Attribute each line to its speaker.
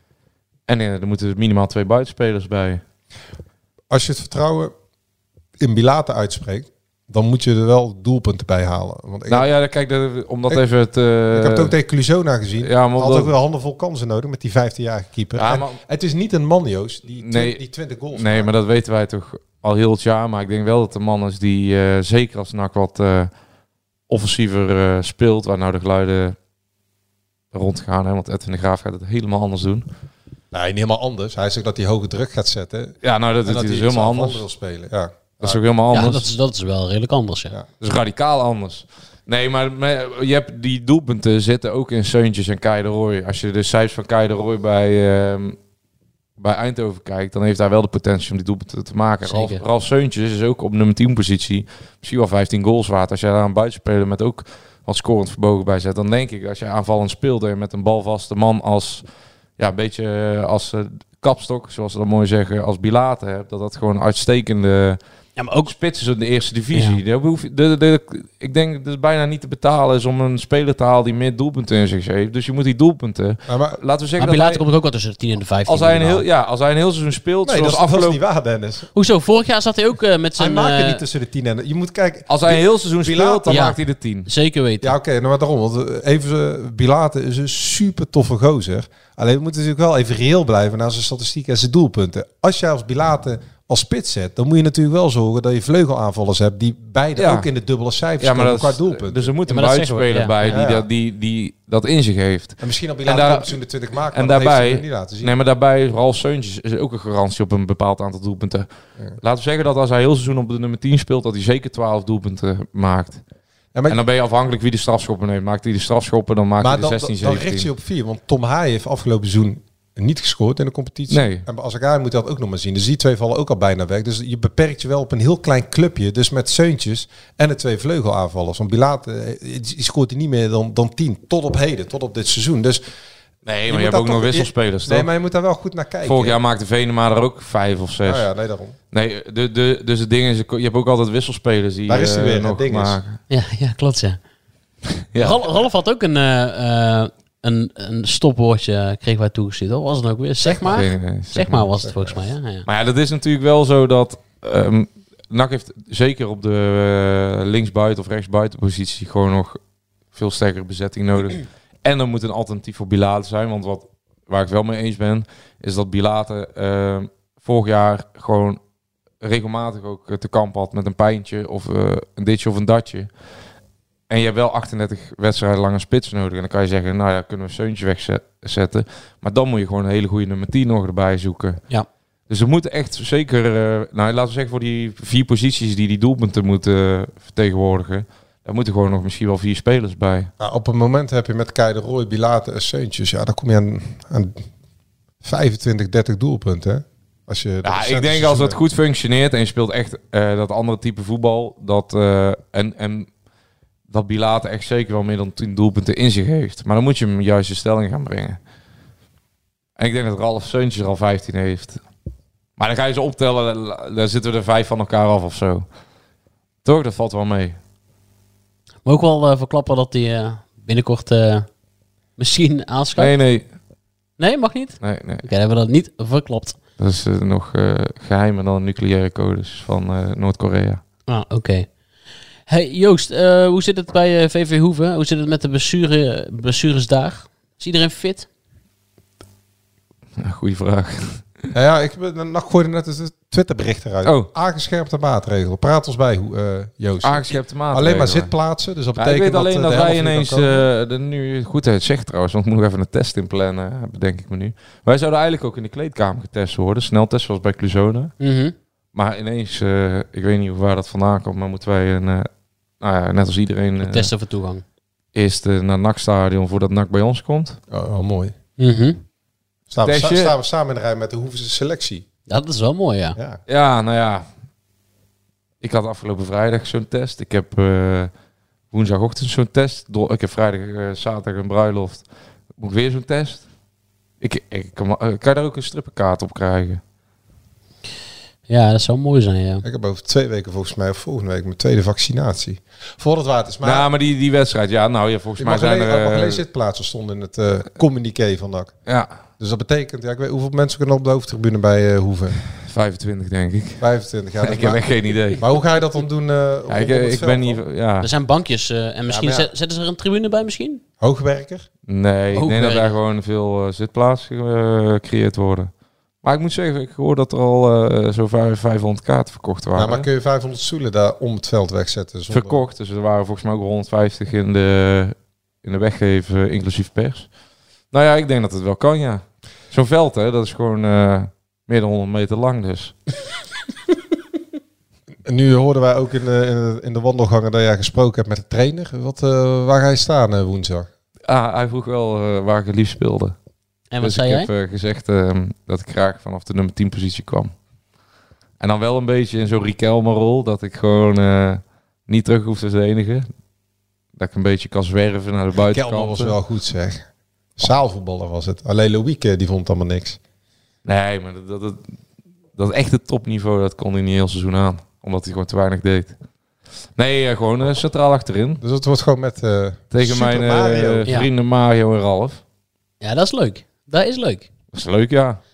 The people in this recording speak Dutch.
Speaker 1: En eh, er moeten minimaal twee buitenspelers bij.
Speaker 2: als je het vertrouwen in Bilate uitspreekt, dan moet je er wel doelpunten bij halen. Want ik,
Speaker 1: nou
Speaker 2: heb,
Speaker 1: ja, dan kijk, de- om dat
Speaker 2: Ik-
Speaker 1: even eh, te...
Speaker 2: ik heb het ook tegen Cluzona gezien.
Speaker 1: Ja, maar
Speaker 2: had
Speaker 1: omdat-
Speaker 2: ook weer handen vol kansen nodig met die 15-jarige keeper.
Speaker 1: Ja,
Speaker 2: En
Speaker 1: maar-
Speaker 2: het is niet een man, Joost, die, twi-
Speaker 1: Nee.
Speaker 2: die 20 goals
Speaker 1: Nee,
Speaker 2: maakt.
Speaker 1: maar dat weten wij toch al heel het jaar. Maar ik denk wel dat de man is die eh, zeker als NAC wat eh, offensiever eh, speelt. Waar nou de geluiden rondgaan. Hè, want Edwin de Graaf gaat het helemaal anders doen.
Speaker 2: Nee, niet helemaal anders. Hij zegt dat hij hoge druk gaat zetten. en
Speaker 1: Ja, nou
Speaker 2: dat
Speaker 1: dat, doet
Speaker 2: hij
Speaker 1: hij dus
Speaker 2: iets
Speaker 1: helemaal
Speaker 2: aanvallend
Speaker 1: anders.
Speaker 2: wil spelen. Ja.
Speaker 1: Dat is ook helemaal
Speaker 3: ja
Speaker 1: anders.
Speaker 3: dat, is, dat is wel redelijk anders. Ja.
Speaker 2: Ja.
Speaker 1: Dus radicaal anders. Nee, maar me- je hebt die doelpunten zitten ook in Seuntjes en Kai de Roy. Als je de cijfers van Kai de Roy bij, ehm, bij Eindhoven kijkt, dan heeft hij wel de potentie om die doelpunten te maken. Ralf,
Speaker 3: Zeker.
Speaker 1: Ralf Seuntjes is ook op nummer 10 positie misschien wel 15 goals waard. Als jij daar een buitenspeler met ook wat scorend verbogen bij zet, dan denk ik als je aanvallend speelt en met een balvaste man als ja, een beetje eh, als eh, kapstok, zoals ze dat mooi zeggen, als bilater hebt, dat dat gewoon uitstekende
Speaker 3: Ja, maar ook
Speaker 1: spitsen in de eerste divisie. Daar hoef je- de, de, de- ik denk dat het bijna niet te betalen is om een speler te halen die meer doelpunten in zich heeft. Dus je moet die doelpunten.
Speaker 2: Ja, maar,
Speaker 1: Laten we zeggen
Speaker 3: Maar
Speaker 1: dat
Speaker 3: Pilater
Speaker 1: hij-
Speaker 3: komt er ook wel tussen de 10 en de 15.
Speaker 1: als hij een heel,
Speaker 3: minimaal.
Speaker 1: ja, als hij een heel seizoen speelt,
Speaker 2: nee, dat
Speaker 1: zoals
Speaker 2: is, dat is
Speaker 1: afgelopen,
Speaker 2: niet waar, Dennis.
Speaker 3: Hoezo? Vorig jaar zat hij ook eh, met
Speaker 2: Hij
Speaker 3: zijn...
Speaker 2: maakt het
Speaker 3: eh,
Speaker 2: niet tussen de tien en... Je moet kijken...
Speaker 1: als hij een heel seizoen
Speaker 2: Pilater-
Speaker 1: speelt, dan
Speaker 3: Ja.
Speaker 1: maakt hij de 10.
Speaker 3: Zeker weten.
Speaker 2: Ja, oké, nou maar daarom. Want eh, even, eh, Bilate is een super toffe gozer. Alleen we moeten natuurlijk wel even reëel blijven naar zijn statistieken en zijn doelpunten. Als jij als Bilate als spits zet, dan moet je natuurlijk wel zorgen dat je vleugelaanvallers hebt die beide
Speaker 1: Ja.
Speaker 2: ook in de dubbele cijfers
Speaker 1: Ja, maar
Speaker 2: komen
Speaker 1: dat
Speaker 2: qua
Speaker 1: is,
Speaker 2: doelpunten.
Speaker 1: dus er moet
Speaker 3: Ja,
Speaker 1: een
Speaker 3: maar dat zeggen we,
Speaker 1: buitenspeler bij
Speaker 2: ja.
Speaker 1: Die, dat, die, die dat in zich heeft.
Speaker 2: en misschien al
Speaker 1: en
Speaker 2: Bilate
Speaker 1: daar-
Speaker 2: daar, op de 20 maken,
Speaker 1: en
Speaker 2: maar dat heeft
Speaker 1: daarbij,
Speaker 2: hij nog niet laten zien.
Speaker 1: nee, maar daarbij is Ralf Seuntjes is ook een garantie op een bepaald aantal doelpunten. Laten we zeggen dat als hij heel seizoen op de nummer 10 speelt, dat hij zeker 12 doelpunten maakt.
Speaker 2: Ja, maar-
Speaker 1: en dan ben je afhankelijk wie de strafschoppen neemt. Maakt hij de strafschoppen, dan maakt
Speaker 2: maar
Speaker 1: hij de
Speaker 2: dan,
Speaker 1: 16,
Speaker 2: dan, dan
Speaker 1: 17.
Speaker 2: richt je op vier, want Tom Haaien heeft afgelopen seizoen niet gescoord in de competitie.
Speaker 1: Nee.
Speaker 2: En als ik moet dat ook nog maar zien. Dus die twee vallen ook al bijna weg. Dus je beperkt je wel op een heel klein clubje. Dus met Seuntjes en de twee vleugelaanvallers. Want Bilaat eh, die scoort hij niet meer dan, dan tien. Tot op heden, tot op dit seizoen. Dus
Speaker 1: Nee,
Speaker 2: je
Speaker 1: maar
Speaker 2: moet
Speaker 1: je, hebt
Speaker 2: daar
Speaker 1: ook
Speaker 2: toch-
Speaker 1: nog wisselspelers.
Speaker 2: Nee,
Speaker 1: toch?
Speaker 2: maar je moet daar wel goed naar kijken.
Speaker 1: Vorig jaar maakte Venema er ook 5 of 6.
Speaker 2: Nou ja, nee, daarom.
Speaker 1: Nee, de, de, dus het ding is, je hebt ook altijd wisselspelers die
Speaker 2: Daar is hij
Speaker 1: eh,
Speaker 2: weer,
Speaker 1: nog
Speaker 2: het ding is.
Speaker 1: maken.
Speaker 3: Ja, ja klopt ja.
Speaker 1: Ja.
Speaker 3: Ralf, Ralf had ook een, eh, eh, een, een stopwoordje, eh, kregen wij toegestuurd. Wat was het ook weer? Zeg maar.
Speaker 1: Geen- geen-
Speaker 3: Zeg maar was het volgens mij. Ja, ja.
Speaker 1: Maar ja, dat is natuurlijk wel zo dat... ehm NAC heeft zeker op de eh, linksbuiten of rechtsbuiten positie gewoon nog veel sterkere bezetting nodig. En er moet een alternatief voor Bilate zijn. Want wat, waar ik wel mee eens ben, is dat Bilate ehm, vorig jaar gewoon regelmatig ook eh, te kamp had met een pijntje of eh, een ditje of een datje. En je hebt wel 38 wedstrijden lang een spits nodig. En dan kan je zeggen, nou ja, kunnen we Seuntje wegzetten. Maar dan moet je gewoon een hele goede nummer 10 nog erbij zoeken.
Speaker 3: Ja.
Speaker 1: Dus er moeten echt zeker, eh, nou laten we zeggen voor die vier posities die die doelpunten moeten eh, vertegenwoordigen. Daar moeten gewoon nog misschien wel vier spelers bij.
Speaker 2: Nou, op een moment heb je met Kei de Roy, Bilate en Seuntjes. Ja, dan kom je aan, aan 25, 30 doelpunten. hè. Als je dat
Speaker 1: Ja,
Speaker 2: recente
Speaker 1: ik denk als
Speaker 2: seizoen
Speaker 1: dat goed functioneert en je speelt echt eh, dat andere type voetbal, dat, eh, en, en dat Bilate echt zeker wel meer dan 10 doelpunten in zich heeft. Maar dan moet je hem juist in stelling gaan brengen. En ik denk dat Ralf Seuntjes er al 15 heeft. Maar dan ga je ze optellen, la- dan zitten we er vijf van elkaar af of zo. Toch, dat valt wel mee.
Speaker 3: Maar ook wel eh, verklappen dat hij eh, binnenkort eh, misschien aanschuift.
Speaker 1: Nee,
Speaker 3: Nee,
Speaker 1: nee,
Speaker 3: mag niet? Oké,
Speaker 1: nee, nee.
Speaker 3: dan hebben we dat niet verklapt.
Speaker 1: Dat is eh, nog eh, geheimer dan nucleaire codes van eh, Noord-Korea.
Speaker 3: Ah, oké. Hey Joost, eh, hoe zit het bij eh, VV Hoeven? Hoe zit het met de blessure, blessures daar? Is iedereen fit?
Speaker 1: Ja, Goeie vraag.
Speaker 2: Ja, ja ik ben, nog gooide net het Twitterbericht eruit.
Speaker 1: Oh.
Speaker 2: Aangescherpte maatregelen. Praat ons bij, hoe, eh,
Speaker 1: Dus,
Speaker 2: Joost.
Speaker 1: Aangeschepte maatregelen.
Speaker 2: alleen maar zitplaatsen. Dus dat
Speaker 1: Ja, ik
Speaker 2: betekent
Speaker 1: weet alleen
Speaker 2: dat,
Speaker 1: dat
Speaker 2: eh, de
Speaker 1: wij
Speaker 2: helft
Speaker 1: ineens,
Speaker 2: niet kan komen.
Speaker 1: eh, de, nu je goed het zegt trouwens, want ik moet nog even een test inplannen, eh, bedenk ik me nu. Wij zouden eigenlijk ook in de kleedkamer getest worden, sneltest zoals bij Cluzone.
Speaker 3: Mhm.
Speaker 1: Maar ineens, eh, ik weet niet waar dat vandaan komt, maar moeten wij, een, eh, nou ja, net als iedereen, eh,
Speaker 3: Testen voor toegang.
Speaker 1: eerst eh, naar het NAC-stadion voordat NAC bij ons komt.
Speaker 2: Oh, oh, mooi.
Speaker 3: Mhm.
Speaker 2: Staan we,
Speaker 1: Testje.
Speaker 2: sa- staan we samen in de rij met de Hoevense selectie.
Speaker 3: Dat is wel mooi, ja.
Speaker 2: Ja.
Speaker 1: Ja, nou ja. Ik had afgelopen vrijdag zo'n test. Ik heb eh, woensdagochtend zo'n test. Dol- ik heb vrijdag, eh, zaterdag een bruiloft. Moet ik weer zo'n test? Ik, ik kan, wel- eh, kan je daar ook een strippenkaart op krijgen?
Speaker 3: Ja, dat zou mooi zijn, ja.
Speaker 2: Ik heb over twee weken volgens mij, of volgende week, mijn tweede vaccinatie. Voor het water is. Maar,
Speaker 1: nou, maar die, die wedstrijd, ja, nou ja, volgens
Speaker 2: ik
Speaker 1: mij
Speaker 2: mag
Speaker 1: zijn
Speaker 2: alleen,
Speaker 1: er...
Speaker 2: ik mag
Speaker 1: eh,
Speaker 2: alleen zitplaatsen stonden in het eh communiqué van NAC.
Speaker 1: ja,
Speaker 2: Dus dat betekent, ja, ik weet hoeveel mensen kunnen op de hoofdtribune bij eh Hoeven.
Speaker 1: 25 denk ik.
Speaker 2: 25 jaar.
Speaker 1: ik heb
Speaker 2: maar,
Speaker 1: echt geen idee.
Speaker 2: maar hoe ga je dat dan doen? eh, op-
Speaker 1: Ja, ik,
Speaker 2: op het
Speaker 1: ik
Speaker 2: veld
Speaker 1: ben
Speaker 2: dan?
Speaker 1: niet... Ja,
Speaker 3: Er zijn bankjes eh, en misschien
Speaker 2: maar ja.
Speaker 3: zet- zetten ze er een tribune bij misschien?
Speaker 2: Hoogwerker?
Speaker 1: nee, ik
Speaker 3: Ook
Speaker 1: denk dat
Speaker 3: werk.
Speaker 1: daar gewoon veel eh, zitplaatsen eh, gecreëerd worden. Maar ik moet zeggen, ik hoor dat er al eh, zo'n vijf- 500 kaarten verkocht waren.
Speaker 2: Ja, Nou, maar kun je 500 stoelen daar om het veld wegzetten? zonder-
Speaker 1: verkocht. Dus er waren volgens mij ook 150 in de, in de weggeven, inclusief pers. Nou ja, ik denk dat het wel kan, ja. Zo'n veld, hè, dat is gewoon eh, meer dan 100 meter lang dus.
Speaker 2: En nu hoorden wij ook in de, in de, in de wandelgangen dat jij gesproken hebt met de trainer. Wat, eh, waar ga je staan eh, woensdag?
Speaker 1: Ah, hij vroeg wel eh, waar ik het liefst speelde.
Speaker 3: En wat
Speaker 1: dus
Speaker 3: zei
Speaker 1: ik
Speaker 3: jij?
Speaker 1: heb eh, gezegd ehm, dat ik graag vanaf de nummer 10 positie kwam. En dan wel een beetje in zo'n Riquelme-rol, dat ik gewoon eh, niet terug hoef als de enige. Dat ik een beetje kan zwerven naar de buitenkant.
Speaker 2: Kelman was wel goed zeg. Zaalvoetballer was het. Alleen Loïc eh, die vond allemaal niks.
Speaker 1: Nee, maar dat, dat, dat, dat echte topniveau, dat kon hij niet heel seizoen aan. Omdat hij gewoon te weinig deed. Nee, eh, gewoon eh, centraal achterin.
Speaker 2: Dus dat wordt gewoon met eh,
Speaker 1: Tegen
Speaker 2: Super
Speaker 1: mijn eh,
Speaker 2: Mario.
Speaker 3: Ja.
Speaker 1: vrienden Mario en Ralf.
Speaker 3: Ja, dat is leuk. Dat is leuk.
Speaker 1: Dat is leuk, ja.